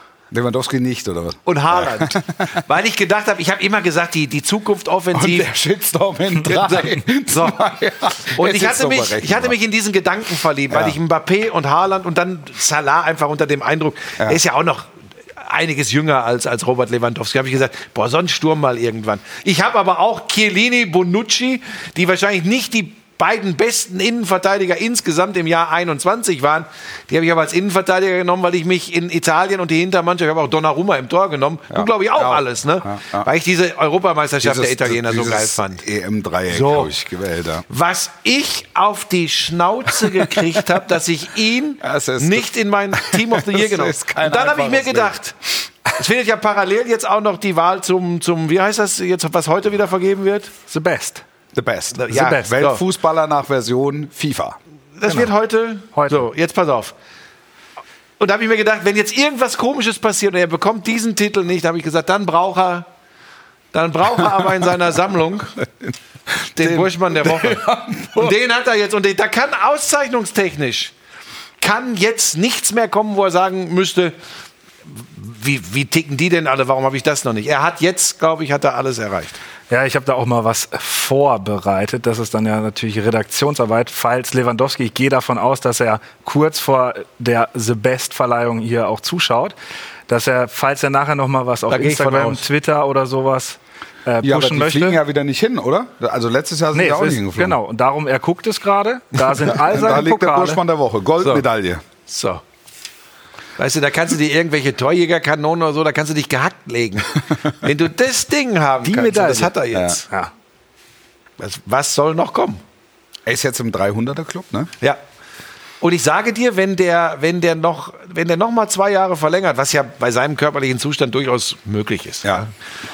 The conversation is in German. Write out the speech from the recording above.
Lewandowski nicht, oder was? und Haaland. Weil ich gedacht habe, ich habe immer gesagt, die, die Zukunft offensiv. Und der Shitstorm in drei, So. zwei Jahren. Und Es ich ist hatte, doch mich, berechnet. ich hatte mich in diesen Gedanken verliebt, Ja. weil ich Mbappé und Haaland und dann Salah einfach unter dem Eindruck, er ist ja auch noch einiges jünger als, als Robert Lewandowski, habe ich gesagt, boah, so ein Sturm mal irgendwann. Ich habe aber auch Chiellini, Bonucci, die wahrscheinlich nicht die beiden besten Innenverteidiger insgesamt im Jahr 21 waren. Die habe ich aber als Innenverteidiger genommen, weil ich mich in Italien und die Hintermannschaft, ich habe auch Donnarumma im Tor genommen, du glaube ich auch Ja. alles, ne? Ja, ja. Weil ich diese Europameisterschaft Dieses- der Italiener so dieses geil fand. EM-Dreieck So. habe ich gewählt, ja. Was ich auf die Schnauze gekriegt habe, dass ich ihn Das ist- nicht in mein Team of the Year Das genommen ist kein habe. Und dann habe ich mir einfaches gedacht, es findet ja parallel jetzt auch noch die Wahl zum, zum wie heißt das jetzt, was heute wieder vergeben wird? The best. The best. Ja, best. Weltfußballer nach Version FIFA. Das wird Genau. heute. Heute. So, jetzt pass auf. Und da habe ich mir gedacht, wenn jetzt irgendwas Komisches passiert und er bekommt diesen Titel nicht, habe ich gesagt, dann braucht er, dann braucht er aber in seiner Sammlung den, Burschmann der Woche. Und den hat er jetzt. Und den, da kann auszeichnungstechnisch kann jetzt nichts mehr kommen, wo er sagen müsste, wie, wie ticken die denn alle? Warum habe ich das noch nicht? Er hat jetzt, glaube ich, hat er alles erreicht. Ja, ich habe da auch mal was vorbereitet. Das ist dann ja natürlich Redaktionsarbeit. Falls Lewandowski, ich gehe davon aus, dass er kurz vor der The Best-Verleihung hier auch zuschaut, dass er, falls er nachher noch mal was auf Da gehe ich von Instagram, aus. Twitter oder sowas äh, Ja, aber die pushen möchte. fliegen ja wieder nicht hin, oder? Also letztes Jahr sind Nee, die es auch nicht ist, hingeflogen. genau. Und darum, er guckt es gerade. Da sind all Und da seine liegt der Pokale. Burschmann der Woche. Goldmedaille. So. Weißt du, da kannst du dir irgendwelche Torjägerkanonen oder so, da kannst du dich gehackt legen. Wenn du das Ding haben Die kannst, und Medaille. das hat er jetzt. Ja. Was, was soll noch kommen? Er ist jetzt im 300er-Club, ne? Ja. Und ich sage dir, wenn der, wenn der noch, wenn der noch mal zwei Jahre verlängert, was ja bei seinem körperlichen Zustand durchaus möglich ist, Ja.